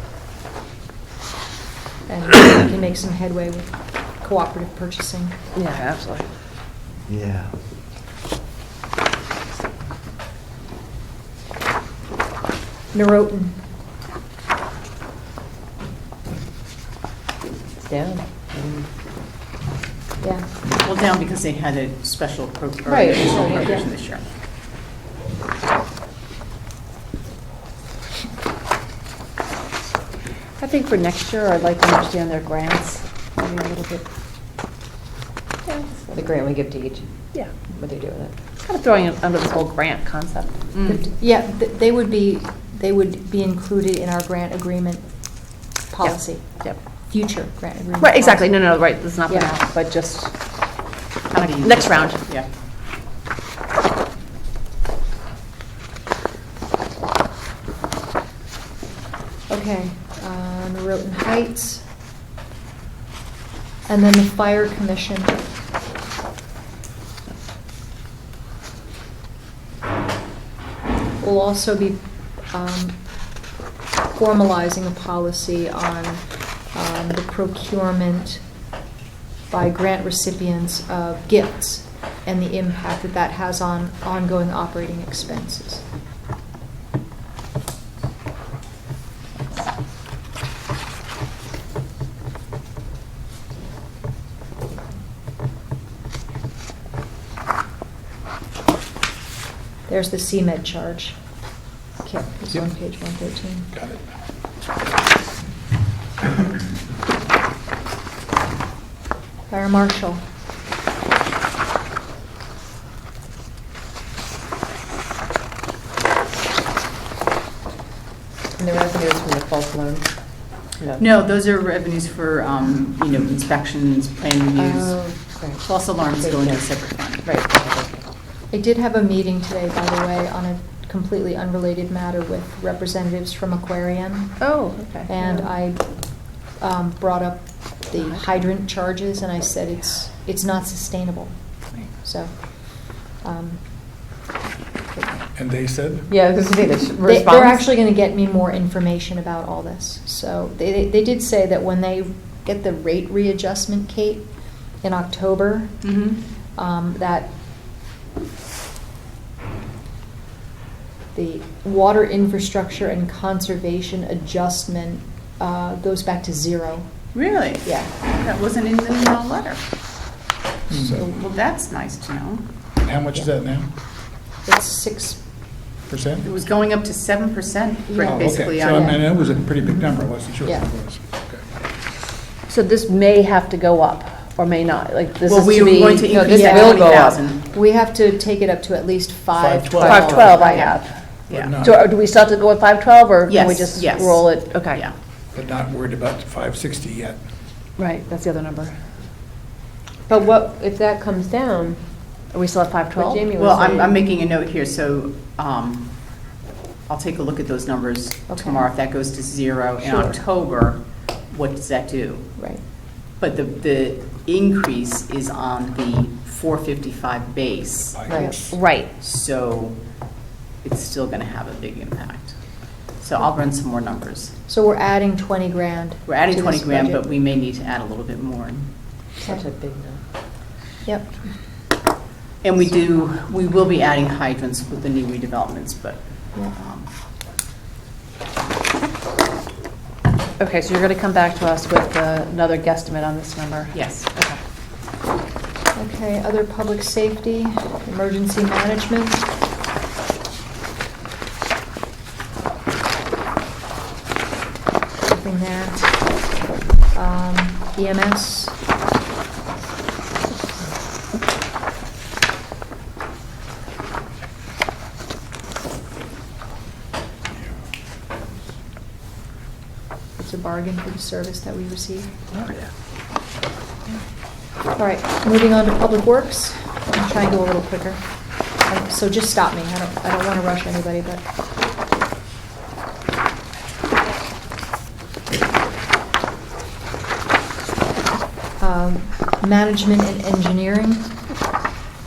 And we can make some headway with cooperative purchasing. Yeah, absolutely. Yeah. Norotan, It's down. yeah. Well, down because they had a special appropriation Right. appropriation this year. I think for next year, I'd like to understand their grants, maybe a little bit. The grant we give to each, Yeah, what they do with it. kind of throwing it under this whole grant concept. Mm. Yeah, th- they would be, they would be included in our grant agreement policy, Yep. future grant agreement. Right, exactly, no, policy. no, right, it's not for Yeah. now, but just, How do you- next round. Yeah. Okay, uh, Norotan Heights. And then the fire commission. We'll also be um, formalizing a policy on um, the procurement by grant recipients of gifts and the impact that that has on ongoing operating expenses. There's the CMed charge. Kip, it's on page 113. Got it. Fire marshal. And the revenue is from the false loan. No, those are revenues for, um, you know, inspections, plan Oh, reviews. correct. False alarms go into a separate fund. Right. I did have a meeting today, by the way, on a completely unrelated matter with representatives from Aquarium. Oh, okay. And I um, brought up the hydrant charges and I said it's, it's not sustainable. So, um, And they said? Yeah, because they, the They- response. They're actually going to get me more information about all this. So they, they, they did say that when they get the rate readjustment, Kate, in October, Mm-hmm. um, that the water infrastructure and conservation adjustment uh, goes back to zero. Really? Yeah. That wasn't in the uh, letter. So Well, that's nice to know. how much is that now? It's six, Percent? It was going up to seven percent, Yeah. Oh, okay. basically. So on- I mean, it was a pretty big number, I wasn't sure what Yeah. it was. Okay. So this may have to go up, or may not, like, this Well, is we to were be. going to no, increase this that will twenty go up. thousand. we have to take it up to at least five. 512. Five twelve I have. Yeah. But So uh, not, do we still have to go with five twelve, or can we Yes, just yes. roll it? Okay. Yeah. but not worried about the 560 yet. Right, that's the other number. But what, if that comes down, Are we still at five what twelve? Jamie was Well, saying. I'm, I'm making a note here, so, um, I'll take a look at those numbers Okay. tomorrow. If that goes to zero in Sure. October, what does that do? Right. But the, the increase is on the four fifty-five base, Like, Right. Right. so it's still gonna have a big impact. So I'll run some more numbers. So we're adding 20 grand. We're adding to twenty this grand, budget. but we may need to add a little bit more. Such a big number. Yep. And we do, we will be adding hydrants with the new redevelopments, but, Yeah. um, Okay, so you're going to come back to us with uh, another guesstimate on this number? yes. Okay. Okay, other public safety, emergency management. Nothing there. Um, EMS. It's a bargain for the service that we receive. All right, moving on to Public Works. I'm trying to go a little quicker. Um, So just stop me. I don't, I don't want to rush anybody, but. Um, Management and engineering.